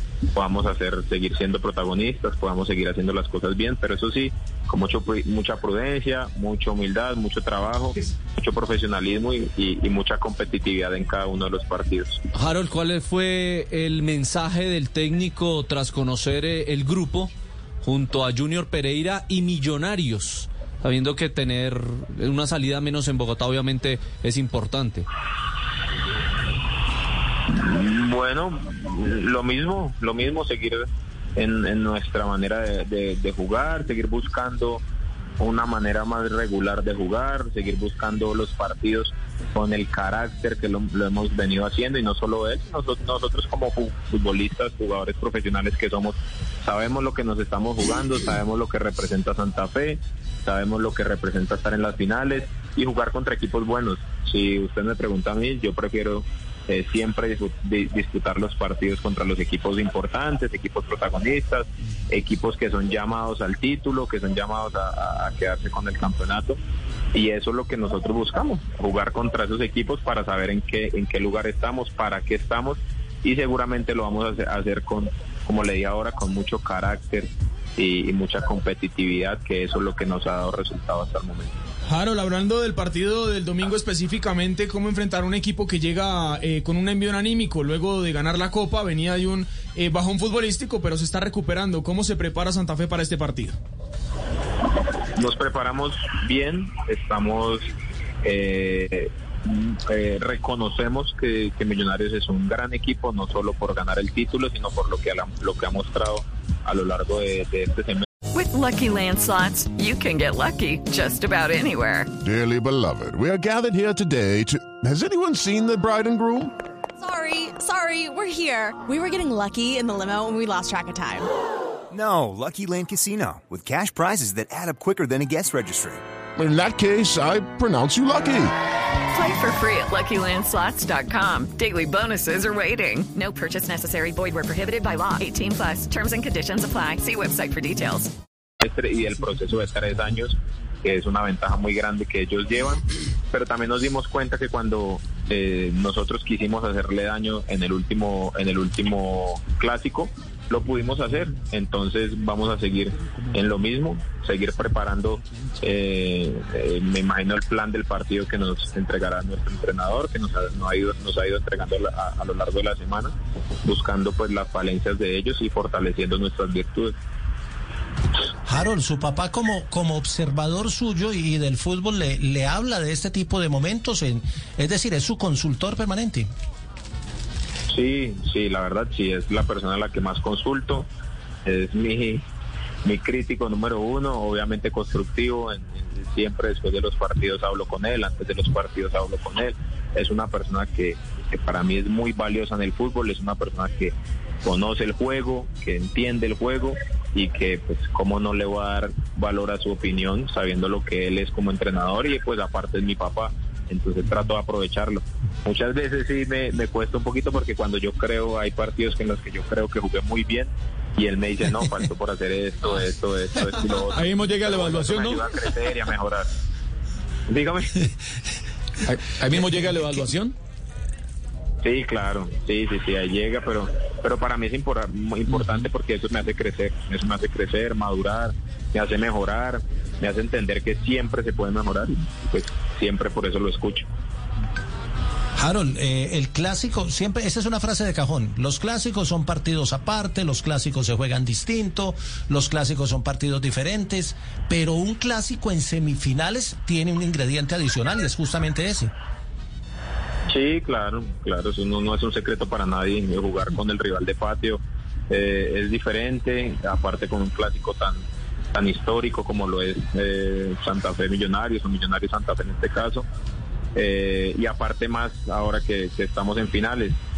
podamos hacer, seguir siendo protagonistas, podamos seguir haciendo las cosas bien, pero eso sí, con mucho, mucha prudencia, mucha humildad, mucho trabajo, mucho profesionalismo y mucha competitividad en cada uno de los partidos. Harold, ¿cuál fue el mensaje del técnico tras conocer eh, el grupo junto a Junior Pereira y Millonarios? Sabiendo que tener una salida menos en Bogotá obviamente es importante. Bueno, lo mismo, lo mismo, seguir en, en nuestra manera de, jugar, seguir buscando una manera más regular de jugar, seguir buscando los partidos con el carácter que lo, lo hemos venido haciendo y no solo él, nosotros, nosotros como fu- futbolistas, jugadores profesionales que somos, sabemos lo que nos estamos jugando, sabemos lo que representa Santa Fe, sabemos lo que representa estar en las finales y jugar contra equipos buenos. Si usted me pregunta a mí, yo prefiero eh, siempre disputar los partidos contra los equipos importantes, equipos protagonistas, equipos que son llamados al título, que son llamados a, quedarse con el campeonato. Y eso es lo que nosotros buscamos, jugar contra esos equipos para saber en qué, en qué lugar estamos, para qué estamos, y seguramente lo vamos a hacer con, como le dije ahora, con mucho carácter y, y mucha competitividad, que eso es lo que nos ha dado resultado hasta el momento. Harold, hablando del partido del domingo específicamente, ¿cómo enfrentar un equipo que llega eh, con un envío anímico luego de ganar la Copa? Venía de un eh, bajón futbolístico, pero se está recuperando. ¿Cómo se prepara Santa Fe para este partido? Nos preparamos bien, estamos... Eh, eh, reconocemos que, que, Millonarios es un gran equipo, no solo por ganar el título, sino por lo que, lo que ha mostrado a lo largo de, de este semestre. With lucky landslots, you can get lucky just about anywhere. Dearly beloved, we are gathered here today to. Has anyone seen the bride and groom? Sorry, sorry, we're here. We were getting lucky in the limo and we lost track of time. No, Lucky Land Casino, with cash prizes that add up quicker than a guest registry. In that case, I pronounce you lucky. Play for free at LuckyLandSlots.com. Daily bonuses are waiting. No purchase necessary. Void were prohibited by law. 18 plus. Terms and conditions apply. See website for details. Y el proceso de tres años, que es una ventaja muy grande que ellos llevan. Pero también nos dimos cuenta que cuando eh, nosotros quisimos hacerle daño en el último, en el último clásico, lo pudimos hacer. Entonces vamos a seguir en lo mismo, seguir preparando, eh, eh, me imagino el plan del partido que nos entregará nuestro entrenador, que nos ha, nos ha ido, nos ha ido entregando a, a, lo largo de la semana, buscando pues las falencias de ellos y fortaleciendo nuestras virtudes. Harold, su papá como, como observador suyo y del fútbol le, le habla de este tipo de momentos, en, es decir, es su consultor permanente. Sí, sí, la verdad sí, es la persona a la que más consulto, es mi, mi crítico número uno, obviamente constructivo, en, siempre después de los partidos hablo con él, antes de los partidos hablo con él, es una persona que, para mí es muy valiosa en el fútbol, es una persona que conoce el juego, que entiende el juego y que pues cómo no le voy a dar valor a su opinión sabiendo lo que él es como entrenador y pues aparte es mi papá entonces trato de aprovecharlo. Muchas veces sí me, me, cuesta un poquito porque cuando yo creo, hay partidos en los que yo creo que jugué muy bien y él me dice, no, falta por hacer esto, esto, esto, esto y lo otro. Ahí mismo llega la evaluación, ¿no? a crecer y a mejorar. Dígame. Ahí, mismo llega la evaluación. Sí, claro, sí, sí, sí, ahí llega, pero, pero para mí es impor muy importante porque eso me hace crecer, eso me hace crecer, madurar, me hace mejorar, me hace entender que siempre se puede mejorar y pues siempre por eso lo escucho. Harold, eh, el clásico, siempre, esa es una frase de cajón. Los clásicos son partidos aparte, los clásicos se juegan distinto, los clásicos son partidos diferentes, pero un clásico en semifinales tiene un ingrediente adicional y es justamente ese. Sí, claro, claro, eso no, no es un secreto para nadie. Jugar con el rival de patio eh, es diferente, aparte con un clásico tan tan histórico como lo es eh, Santa Fe Millonarios o Millonarios Santa Fe en este caso. Eh, y aparte más ahora que, estamos en finales.